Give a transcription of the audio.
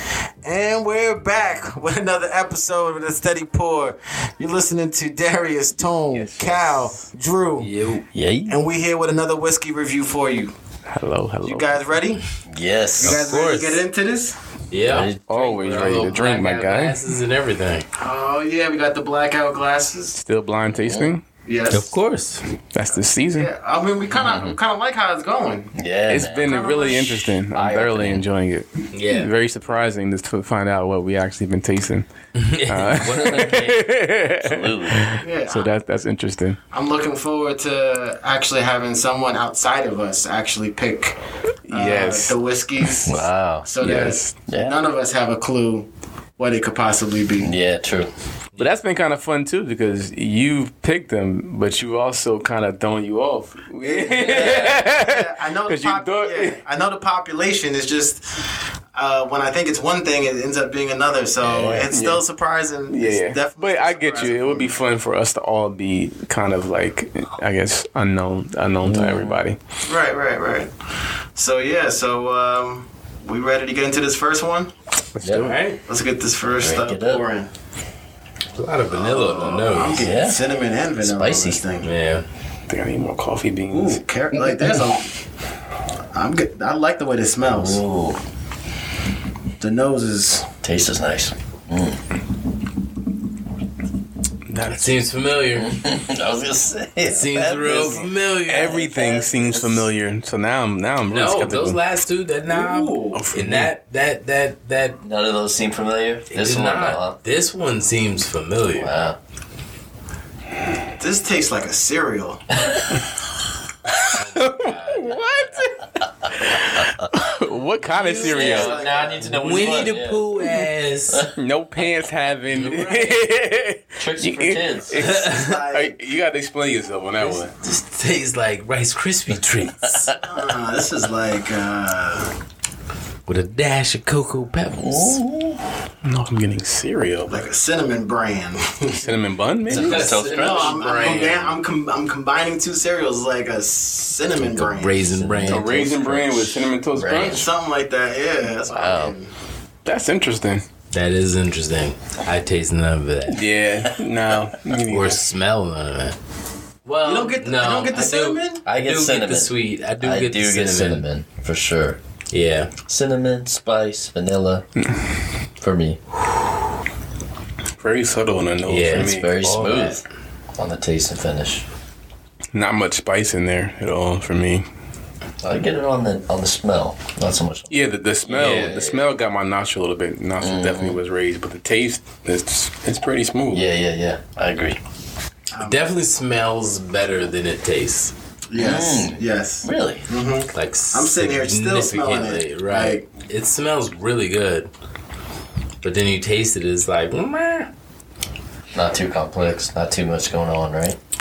And we're back with another episode of the Steady Pour. You're listening to Darius, Tone, Cal, Drew, Yay. and we here with another whiskey review for you. Hello, hello. You guys ready? You Yes. You guys ready to get into this? Yeah. Always Our ready to little drink, my blackout guy. Glasses and everything. Oh yeah, we got the blackout glasses. Still blind tasting? Yes. course. That's the season. Yeah, I mean we kind Mm-hmm. of kind of like how it's going. Yeah. It's been really interesting. I'm thoroughly enjoying it. Yeah. Very surprising just to find out what we actually been tasting. Absolutely. Yeah. So that that's interesting. I'm looking forward to actually having someone outside of us actually pick uh, Yes. the whiskeys. Wow. So that Yes. Yeah. none of us have a clue what it could possibly be. Yeah, true. But that's been kind of fun too because you picked them, but you also kind of thrown you off. I know the 'Cause you pop- thought- yeah, I know the population is just uh, when I think it's one thing, it ends up being another. So it's still surprising. Yeah, It's yeah. definitely but still I get you. surprising It would be fun for us to all be kind of like, I guess, unknown, unknown to everybody. for me. right, right, right. So yeah, so um, we ready to get into this first one? Let's Yeah. do it. Let's get this first Break uh, it up. pour in. A lot of vanilla on the I'm nose. getting Yeah. cinnamon and vanilla. on Spicy. this thing. Yeah. I think I need more coffee beans. Ooh, car- like Mm-hmm. there's a. I'm good. I like the way this smells. Ooh. The nose is Taste is nice. That's- Seems familiar. I was gonna say It seems real familiar. Everything seems familiar. So now I'm now I'm really No, skeptical. Oh, those last two that knob and that that that that None of those seem familiar. This did one, not- uh, This one seems familiar. wow. This tastes like a cereal. what kind of cereal? Yeah, now I need to know which Winnie one, the yeah. Pooh ass. No pants having. Tricks for kids. Hey, you gotta explain yourself on that one. This tastes like Rice Krispie treats Uh, this is like uh, with a dash of cocoa pebbles. No, I'm getting cereal. like a cinnamon bran. Cinnamon bun, maybe? That's so strange. No, I'm, I'm, Bran. combi- I'm, com- I'm combining two cereals like a cinnamon bran. Raisin A bran. raisin bran with cinnamon toast Bran. crunch. Something like that, yeah. That's what I'm Wow. getting. That's interesting. That is interesting. I taste none of that Yeah. No. or smell none of that. Well, You don't get the, no, you don't get the I cinnamon? I I get do cinnamon. get the sweet. I do I get do the get cinnamon. cinnamon for sure. Yeah. Cinnamon, spice, vanilla. for me, Very subtle on the nose Yeah, for it's me. very all smooth on the taste and finish. Not much spice in there at all for me. I get it on the on the smell, not so much. Yeah, the, the smell. Yeah. The smell got my nostril a little bit. Nostril definitely was raised, but the taste it's it's pretty smooth. Yeah, yeah, yeah. I agree. Definitely smells better than it tastes. Yes, Mm. yes. Mm-hmm. Really? Like I'm I'm sitting here still smelling it. Right. it smells really good. But then you taste it, it's like, "Mm, ah." "Meh." Not too complex. Not too much going on, right?